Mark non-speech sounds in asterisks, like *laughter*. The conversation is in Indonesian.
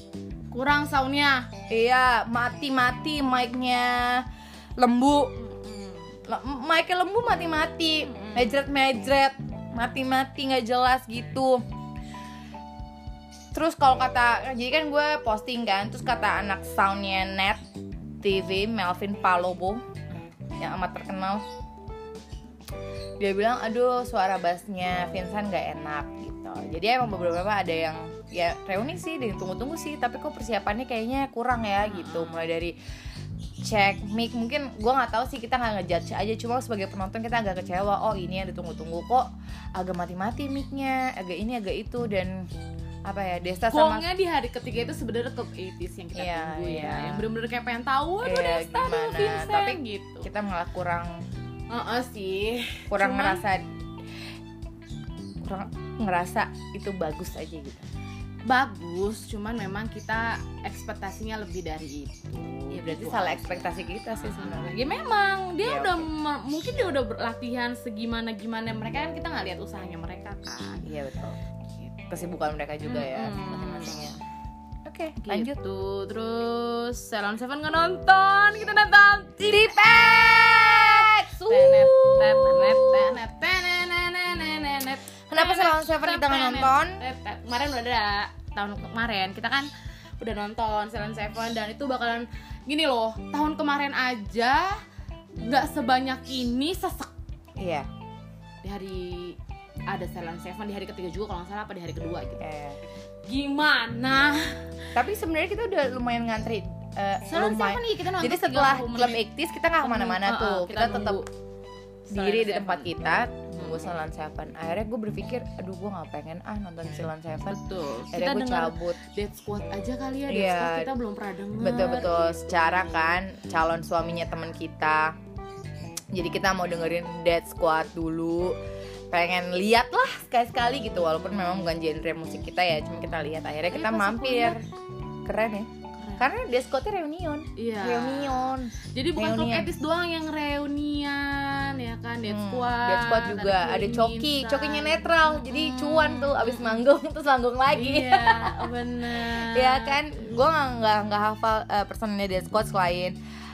kurang soundnya. Iya, mati-mati mic-nya lembu. Le- Mic-nya lembu mati-mati. Mejret-mejret. Mati-mati nggak jelas gitu. Terus kalau kata, jadi kan gue posting kan, terus kata anak soundnya Net TV, Melvin Palobo, yang amat terkenal. Dia bilang, aduh suara bassnya Vincent gak enak gitu. Jadi emang beberapa ada yang ya reuni sih, dan tunggu-tunggu sih, tapi kok persiapannya kayaknya kurang ya gitu. Mulai dari cek mic mungkin gue nggak tahu sih kita nggak ngejudge aja cuma sebagai penonton kita agak kecewa oh ini yang ditunggu-tunggu kok agak mati-mati micnya agak ini agak itu dan apa ya Desta sama Kuangnya di hari ketiga itu sebenarnya ke 80s yang kita Iya, tunggu ya. iya. Yang bener-bener kayak pengen tahu aduh Iya, Desta aduh gimana. Vincent Tapi gitu. kita malah kurang Heeh sih. kurang Cuman- ngerasa kurang ngerasa itu bagus aja gitu Bagus, cuman memang kita ekspektasinya lebih dari itu. ya berarti Gitu salah aja. ekspektasi kita sih sebenarnya Ya memang Ya, dia udah me- mungkin dia udah berlatihan segimana gimana mereka kan kita nggak lihat usahanya mereka kan. iya betul kesibukan mereka juga ya Mm-mm. masing-masingnya oke Gitu. lanjut Terus Salon Seven nggak nonton kita nonton. Cipex Tenet, Wuh. tenet, tenet, tenet, tenet, tenet, tenet. Kenapa Salon Seven kita nggak nonton? Tenet, tenet. Kemarin udah ada tahun kemarin kita kan udah nonton Salon Seven dan itu bakalan gini loh tahun kemarin aja nggak sebanyak ini sesek iya di hari ada Silent Seven di hari ketiga juga kalau nggak salah apa di hari kedua gitu eh. gimana tapi sebenarnya kita udah lumayan ngantri eh, Silent lumayan Seven nih kita nonton jadi setelah 30 klub menit. ektis kita nggak kemana-mana Heeh, tuh kita, tetap nunggu diri di Silent tempat Seven. Hmm. kita tunggu gue Silent Seven akhirnya gue berpikir aduh gue nggak pengen ah nonton Silent Seven betul akhirnya Hmm. kita gue dengar Hmm. cabut Dead Squad aja kali ya Dead Iya. Squad kita belum pernah denger betul betul secara kan calon suaminya teman kita jadi kita mau dengerin Dead Squad dulu pengen lihat lah sekali sekali gitu walaupun memang bukan genre musik kita ya cuma kita lihat akhirnya Tapi kita Iya, pas aku mampir lihat- keren ya karena Dead Squadnya reunion Iya. reunion Jadi bukan klub Reunion. etis doang yang reunian ya kan Dead Hmm, Squad. Dead Squad juga ada Queen Coki Insan. Cokinya netral jadi Hmm. cuan tuh abis manggung terus manggung lagi Iya, benar. *laughs* ya kan gue nggak nggak nggak hafal eh, personilnya Dead Squad selain